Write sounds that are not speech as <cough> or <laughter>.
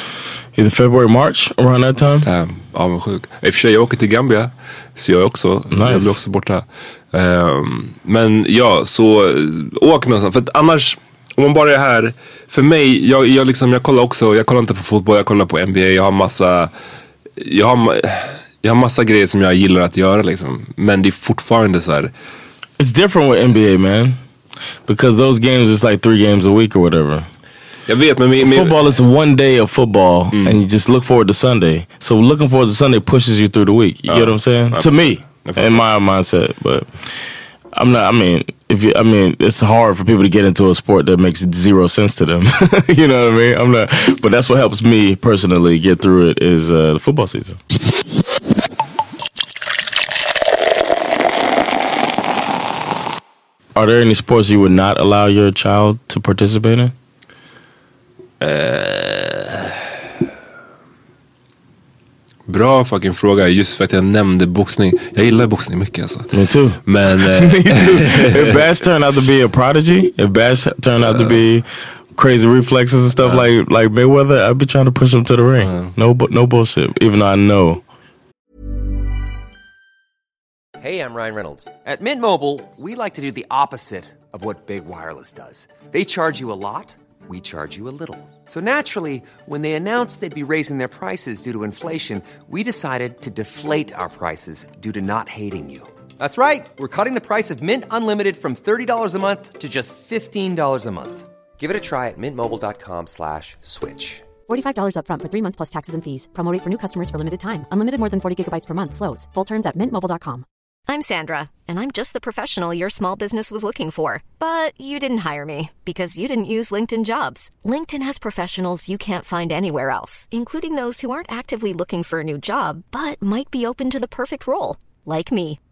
either February, March, around that time. Damn, avundsjuk. I och för sig, jag åker till Gambia. Så jag är också. Jag Nice. blir också borta. Ehm, men ja, så åk någonstans. För att annars, om man bara är här. För mig, jag, jag, liksom, jag kollar också. Jag kollar inte på fotboll, jag kollar på NBA. Jag har massa, jag har, jag har massa grejer som jag gillar att göra liksom. Men det är fortfarande så här. It's different with NBA, man. Because those games is like three games a week or whatever. Jag vet men min, Football is one day of football and you just look forward to Sunday. So looking forward to Sunday pushes you through the week. You get what I'm saying? to me, in my mindset. But I'm not I mean, if you I mean, it's hard for people to get into a sport that makes zero sense to them. <laughs> you know what I mean? I'm not but that's what helps me personally get through it is uh, the football season. Are there any sports you would not allow your child to participate in? Uh, bra fucking fråga. Just för att jag nämnde boxning. Jag gillar boxning mycket alltså. Me too. Men <laughs> eh, Me too. <laughs> if Bash turned out to be a prodigy, if Bash turned out to be crazy reflexes and stuff like like Mayweather, I'd be trying to push him to the ring. No, no bullshit. Even though I know. Hey, I'm Ryan Reynolds. At Mint Mobile, we like to do the opposite of what Big Wireless does. They charge you a lot, we charge you a little. So naturally, when they announced they'd be raising their prices due to inflation, we decided to deflate our prices due to not hating you. That's right. We're cutting the price of Mint Unlimited from $30 a month to just $15 a month. Give it a try at mintmobile.com slash switch. $45 upfront for three months plus taxes and fees. Promote for new customers for limited time. Unlimited more than 40 gigabytes per month. Slows. Full terms at mintmobile.com. I'm Sandra, and I'm just the professional your small business was looking for. But you didn't hire me because you didn't use LinkedIn jobs. LinkedIn has professionals you can't find anywhere else, including those who aren't actively looking for a new job but might be open to the perfect role, like me.